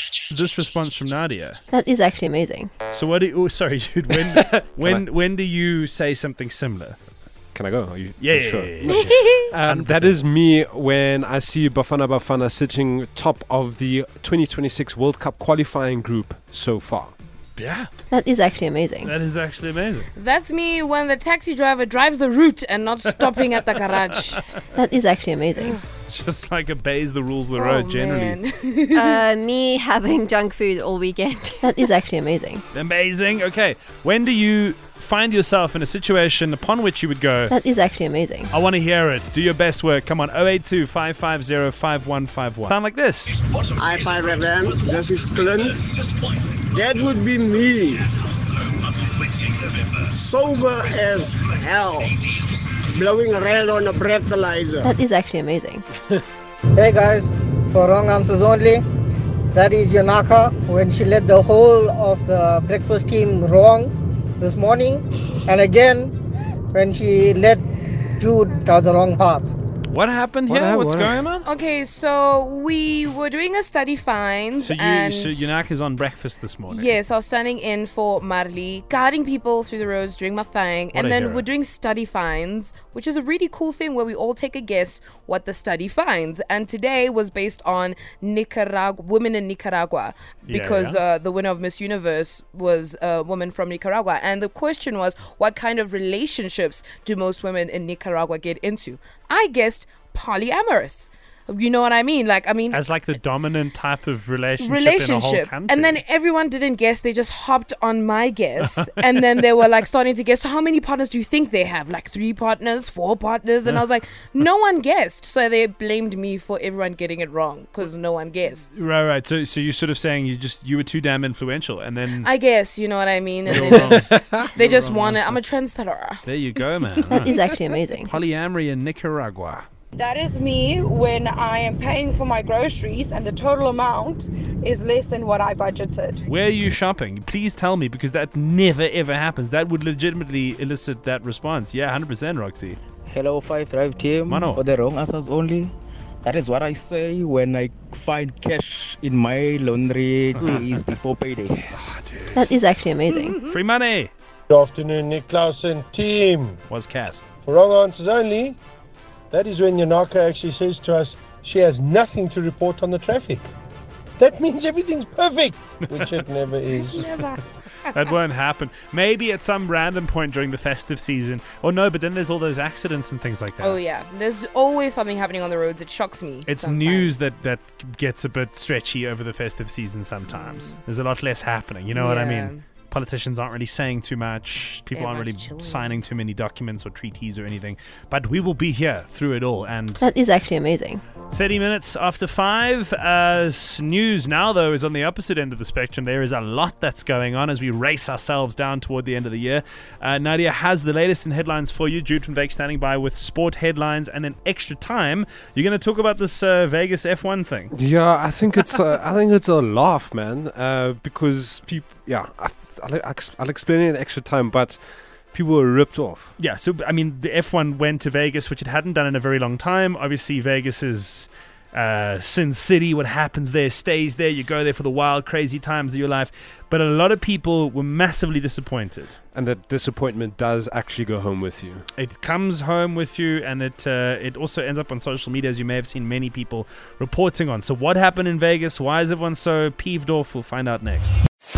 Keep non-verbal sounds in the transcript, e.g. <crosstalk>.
This response from Nadia. That is actually amazing. So what do you, oh sorry <laughs> dude when when when do you say something similar? Can I go? Are you, Yeah, you yeah, sure. yeah, yeah. <laughs> Um, that is me when I see Bafana Bafana sitting top of the 2026 World Cup qualifying group so far. Yeah, That is actually amazing. that is actually amazing. <laughs> That's me when the taxi driver drives the route and not stopping at the garage. That is actually amazing. Just like obeys the rules of the road oh, generally. man. <laughs> uh, me having junk food all weekend. <laughs> That is actually amazing. Amazing. Okay, when do you find yourself in a situation upon which you would go? That is actually amazing. I want to hear it. Do your best work. Come on, 082 550 5151. Sound like this. I five FM. This is Clint. That would be me. Sober as hell. Blowing red on a breathalyzer. That is actually amazing. Hey guys, for wrong answers only, that is Yonaka when she led the whole of the breakfast team wrong this morning, and again when she led Jude down the wrong path. What happened What here? hap- What's what going on? Okay, so we were doing a study finds. So you, and so Yunak is on breakfast this morning. Yes, I was standing in for Marley, guiding people through the roads, doing my thing. a and then hero. we're doing study finds, which is a really cool thing where we all take a guess what the study finds. And today was based on Nicaragua, women in Nicaragua, Yeah, because yeah. Uh, the winner of Miss Universe was a woman from Nicaragua. And the question was, what kind of relationships do most women in Nicaragua get into? I guessed polyamorous. You know what I mean? Like, I mean, As like the dominant type of relationship, in a whole relationship. country. And then everyone didn't guess. They just hopped on my guess. <laughs> and then they were like starting to guess so how many partners do you think they have? Like three partners, four partners? And I <laughs> was like, no one guessed. So they blamed me for everyone getting it wrong because no one guessed. Right, right. So, so you're sort of saying you just you were too damn influential, and then I guess, you know what I mean? And they <laughs> just, they just want it. I'm a trendsetter. there you go, <laughs> man. That Right. is actually amazing. Polyamory in Nicaragua. That is me when I am paying for my groceries and the total amount is less than what I budgeted. Where are you shopping? Please tell me because that never ever happens. That would legitimately elicit that response. Yeah, hundred percent, Roxy. Hello, Five Drive team. Mano. For the wrong answers only. That is what I say when I find cash in my laundry days before payday. That is actually Hmm? amazing. Free money Good afternoon, Nick Clausen team. was cat. For wrong answers only, that is when Yanaka actually says to us she has nothing to report on the traffic. That means everything's perfect, which it never is. That won't happen. Maybe at some random point during the festive season. Or no, but then there's all those accidents and things like that. Oh, yeah. There's always something happening on the roads. It shocks me. It's sometimes. news that, that gets a bit stretchy over the festive season sometimes. There's a lot less happening, you know what I Mm. Yeah. mean? Politicians aren't really saying too much. People They're aren't much really chilling. signing too many documents or treaties or anything. But we will be here through it all. And That is actually amazing. 30 minutes after 5. Uh, s- news now, though, is on the opposite end of the spectrum. There is a lot that's going on as we race ourselves down toward the end of the year. Uh, Nadia has the latest in headlines for you. Jude from Vegas standing by with sport headlines and an extra time. You're going to talk about this uh, Vegas F1 thing. Yeah, I think it's a, I think it's a laugh, man. Uh, because people, yeah, I, I'll, ex- I'll explain it in extra time, but people were ripped off. Yeah, so, I mean, the F1 went to Vegas, which it hadn't done in a very long time. Obviously, Vegas is. Uh, Sin City, what happens there stays there. You go there for the wild, crazy times of your life. But a lot of people were massively disappointed. And that disappointment does actually go home with you. it comes home with you and it uh, it also ends up on social media as you may have seen many people reporting on so what happened in vegas why is everyone so peeved off we'll find out next